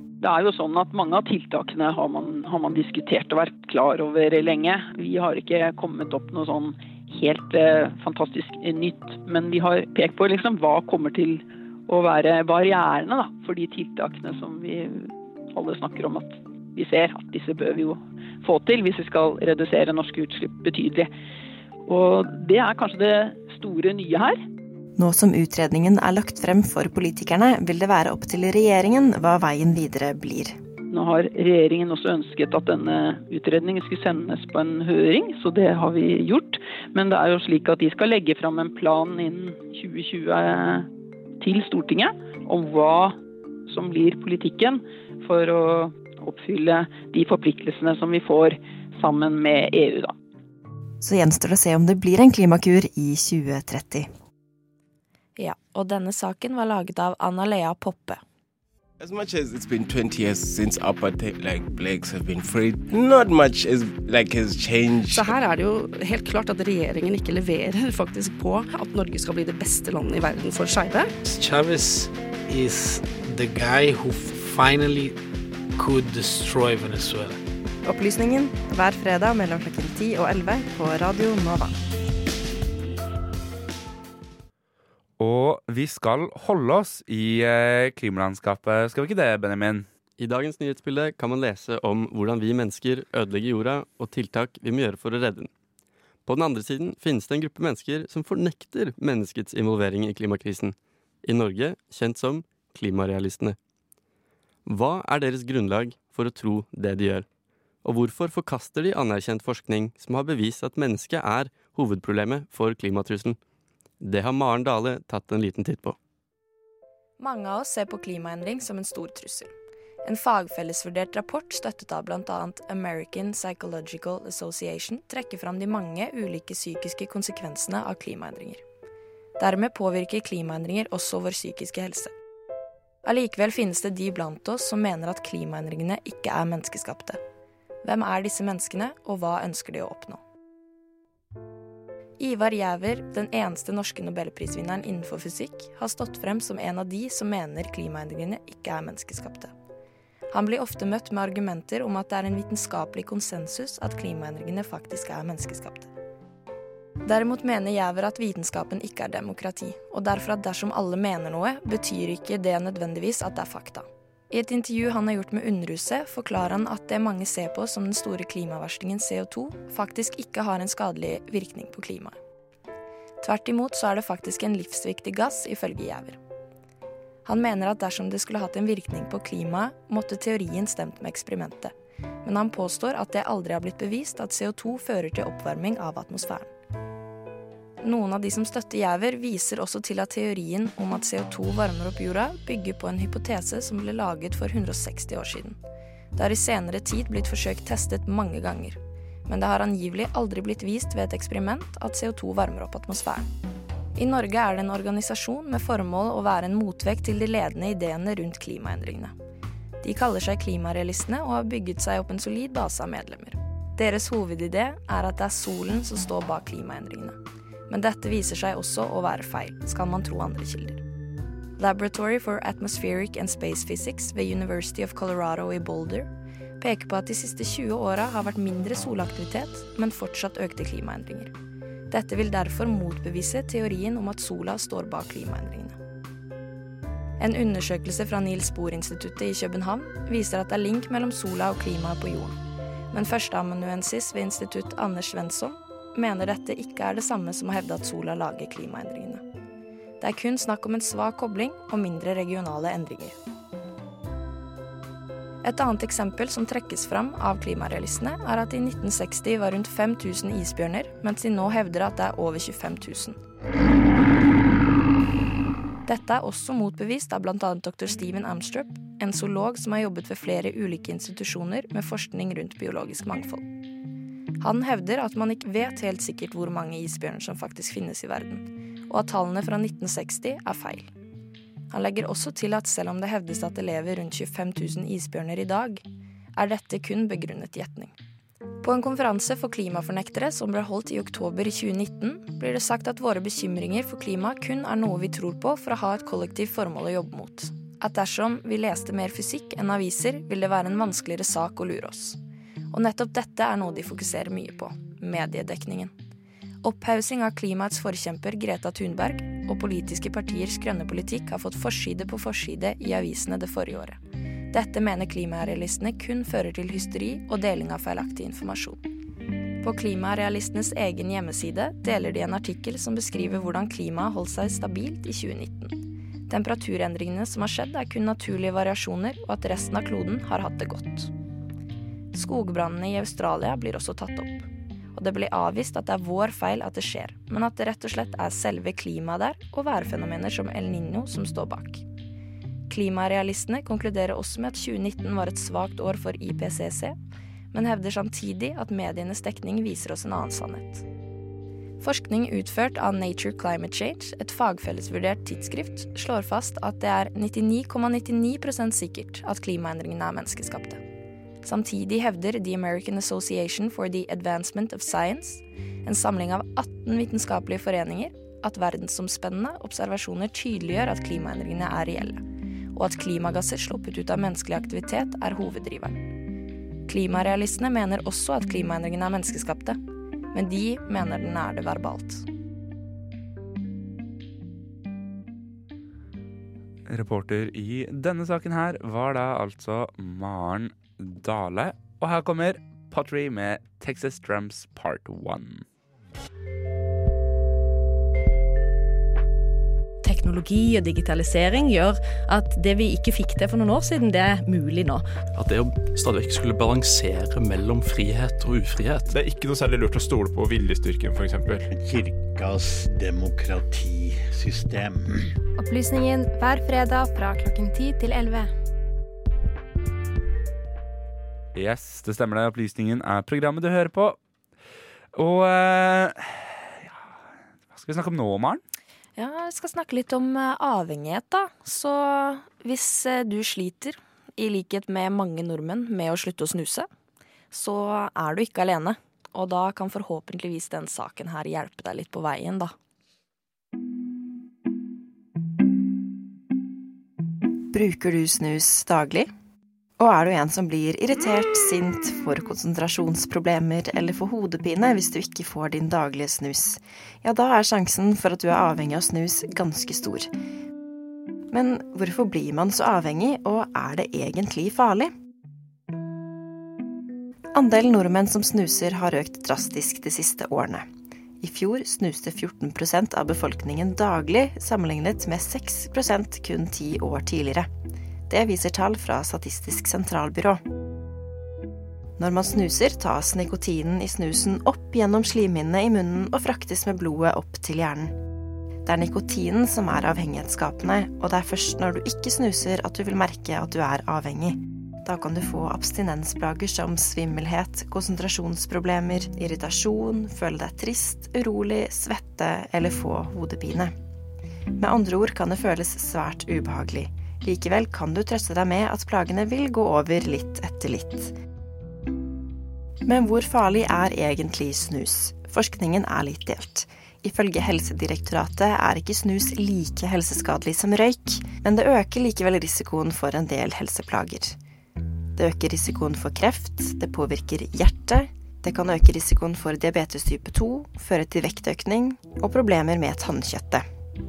Det er jo sånn at Mange av tiltakene har man, har man, diskutert og vært klar over lenge. Vi har ikke kommet opp noe sånn helt eh, fantastisk nytt. Men vi har pekt på liksom, hva kommer til å være barrierene da, for de tiltakene som vi alle snakker om at vi ser. At disse bør vi jo få til hvis vi skal redusere norske utslipp betydelig. Og Det er kanskje det store nye her. Nå som utredningen er lagt frem for politikerne, vil det være opp til regjeringen hva veien videre blir. Nå har regjeringen også ønsket at denne utredningen skulle sendes på en høring, så det har vi gjort. Men det er jo slik at de skal legge fram en plan innen 2020 til Stortinget om hva som blir politikken for å oppfylle de forpliktelsene som vi får sammen med EU, da. Så gjenstår det å se om det blir en klimakur i 2030. Ja, og denne saken var laget av Anna Lea Poppe. As much as it's been 20 years since apartheid, like blacks have been freed, not much is, like, has changed. Så her er det jo helt klart at regjeringen ikke leverer faktisk på at Norge skal bli det beste landet i verden for skeive. Chavez is the guy who finally could destroy Venezuela. Opplysningen hver fredag mellom klokken 10 og 11 på Radio Nova. Vi skal holde oss i eh, klimalandskapet, skal vi ikke det, Benjamin? I dagens nyhetsbilde kan man lese om hvordan vi mennesker ødelegger jorda, og tiltak vi må gjøre for å redde den. På den andre siden finnes det en gruppe mennesker som fornekter menneskets involvering i klimakrisen. I Norge kjent som klimarealistene. Hva er deres grunnlag for å tro det de gjør? Og hvorfor forkaster de anerkjent forskning som har bevist at mennesket er hovedproblemet for klimatrusselen? Det har Maren Dale tatt en liten titt på. Mange av oss ser på klimaendring som en stor trussel. En fagfellesvurdert rapport støttet av bl.a. American Psychological Association trekker fram de mange ulike psykiske konsekvensene av klimaendringer. Dermed påvirker klimaendringer også vår psykiske helse. Allikevel finnes det de blant oss som mener at klimaendringene ikke er menneskeskapte. Hvem er disse menneskene, og hva ønsker de å oppnå? Ivar Giæver, den eneste norske nobelprisvinneren innenfor fysikk, har stått frem som en av de som mener klimaendringene ikke er menneskeskapte. Han blir ofte møtt med argumenter om at det er en vitenskapelig konsensus at klimaendringene faktisk er menneskeskapte. Derimot mener Giæver at vitenskapen ikke er demokrati, og derfor at dersom alle mener noe, betyr ikke det nødvendigvis at det er fakta. I et intervju han har gjort med Underhuset, forklarer han at det mange ser på som den store klimaverstingen CO2, faktisk ikke har en skadelig virkning på klimaet. Tvert imot så er det faktisk en livsviktig gass, ifølge Giæver. Han mener at dersom det skulle hatt en virkning på klimaet, måtte teorien stemt med eksperimentet. Men han påstår at det aldri har blitt bevist at CO2 fører til oppvarming av atmosfæren. Noen av de som støtter Giæver, viser også til at teorien om at CO2 varmer opp jorda, bygger på en hypotese som ble laget for 160 år siden. Det har i senere tid blitt forsøkt testet mange ganger. Men det har angivelig aldri blitt vist ved et eksperiment at CO2 varmer opp atmosfæren. I Norge er det en organisasjon med formål å være en motvekt til de ledende ideene rundt klimaendringene. De kaller seg Klimarealistene og har bygget seg opp en solid base av medlemmer. Deres hovedidé er at det er solen som står bak klimaendringene. Men dette viser seg også å være feil, skal man tro andre kilder. Laboratory for Atmospheric and Space Physics ved University of Colorado i Boulder peker på at de siste 20 åra har vært mindre solaktivitet, men fortsatt økte klimaendringer. Dette vil derfor motbevise teorien om at sola står bak klimaendringene. En undersøkelse fra Niels Bohr-instituttet i København viser at det er link mellom sola og klimaet på jorden. Men førsteamanuensis ved institutt Anders Svensson mener dette ikke er det samme som å hevde at sola lager klimaendringene. Det er kun snakk om en svak kobling og mindre regionale endringer. Et annet eksempel som trekkes fram av klimarealistene, er at i 1960 var rundt 5000 isbjørner, mens de nå hevder at det er over 25 000. Dette er også motbevist av bl.a. dr. Steven Amstrup, en zoolog som har jobbet ved flere ulike institusjoner med forskning rundt biologisk mangfold. Han hevder at man ikke vet helt sikkert hvor mange isbjørner som faktisk finnes i verden, og at tallene fra 1960 er feil. Han legger også til at selv om det hevdes at det lever rundt 25 000 isbjørner i dag, er dette kun begrunnet gjetning. På en konferanse for klimafornektere som ble holdt i oktober 2019, blir det sagt at våre bekymringer for klima kun er noe vi tror på for å ha et kollektivt formål å jobbe mot. At dersom vi leste mer fysikk enn aviser, vil det være en vanskeligere sak å lure oss. Og nettopp dette er noe de fokuserer mye på mediedekningen. Opphaussing av klimaets forkjemper Greta Thunberg og politiske partiers grønne politikk har fått forside på forside i avisene det forrige året. Dette mener klimarealistene kun fører til hysteri og deling av feilaktig informasjon. På klimarealistenes egen hjemmeside deler de en artikkel som beskriver hvordan klimaet holdt seg stabilt i 2019. Temperaturendringene som har skjedd, er kun naturlige variasjoner, og at resten av kloden har hatt det godt. Skogbrannene i Australia blir også tatt opp. Og det blir avvist at det er vår feil at det skjer, men at det rett og slett er selve klimaet der og værfenomener som El Niño som står bak. Klimarealistene konkluderer også med at 2019 var et svakt år for IPCC, men hevder samtidig at medienes dekning viser oss en annen sannhet. Forskning utført av Nature Climate Change, et fagfellesvurdert tidsskrift, slår fast at det er 99,99% sikkert at klimaendringene er menneskeskapte. Samtidig hevder The American Association for the Advancement of Science, en samling av 18 vitenskapelige foreninger, at verdensomspennende observasjoner tydeliggjør at klimaendringene er reelle, og at klimagasser sluppet ut av menneskelig aktivitet er hoveddriveren. Klimarealistene mener også at klimaendringene er menneskeskapte, men de mener den er det verbalt. Reporter i denne saken her var da altså Maren Dale. Og her kommer Pottery med Texas Drums Part 1. Teknologi og digitalisering gjør at det vi ikke fikk til for noen år siden, det er mulig nå. At det å stadig vekk skulle balansere mellom frihet og ufrihet Det er ikke noe særlig lurt å stole på viljestyrken, f.eks. Kirkas demokratisystem. Opplysningen hver fredag fra klokken 10 til 11. Yes, det stemmer det. Opplysningen er programmet du hører på. Og eh, ja, Hva skal vi snakke om nå, Maren? Ja, vi skal snakke litt om eh, avhengighet, da. Så hvis eh, du sliter, i likhet med mange nordmenn, med å slutte å snuse, så er du ikke alene. Og da kan forhåpentligvis den saken her hjelpe deg litt på veien, da. Bruker du snus daglig? Og er du en som blir irritert, sint, får konsentrasjonsproblemer eller får hodepine hvis du ikke får din daglige snus, ja, da er sjansen for at du er avhengig av snus ganske stor. Men hvorfor blir man så avhengig, og er det egentlig farlig? Andelen nordmenn som snuser har økt drastisk de siste årene. I fjor snuste 14% av befolkningen daglig, sammenlignet med 6% kun ti år tidligere. Det viser tall fra Statistisk sentralbyrå. Når man snuser, tas nikotinen i snusen opp gjennom slimhinnene i munnen og fraktes med blodet opp til hjernen. Det er nikotinen som er avhengighetsskapende, og det er først når du ikke snuser at du vil merke at du er avhengig. Da kan du få abstinensplager som svimmelhet, konsentrasjonsproblemer, irritasjon, føle deg trist, urolig, svette eller få hodepine. Med andre ord kan det føles svært ubehagelig. Likevel kan du trøste deg med at plagene vil gå over litt etter litt. Men hvor farlig er egentlig snus? Forskningen er litt delt. Ifølge Helsedirektoratet er ikke snus like helseskadelig som røyk, men det øker likevel risikoen for en del helseplager. Det øker risikoen for kreft, det påvirker hjertet, det kan øke risikoen for diabetes type 2, føre til vektøkning og problemer med tannkjøttet.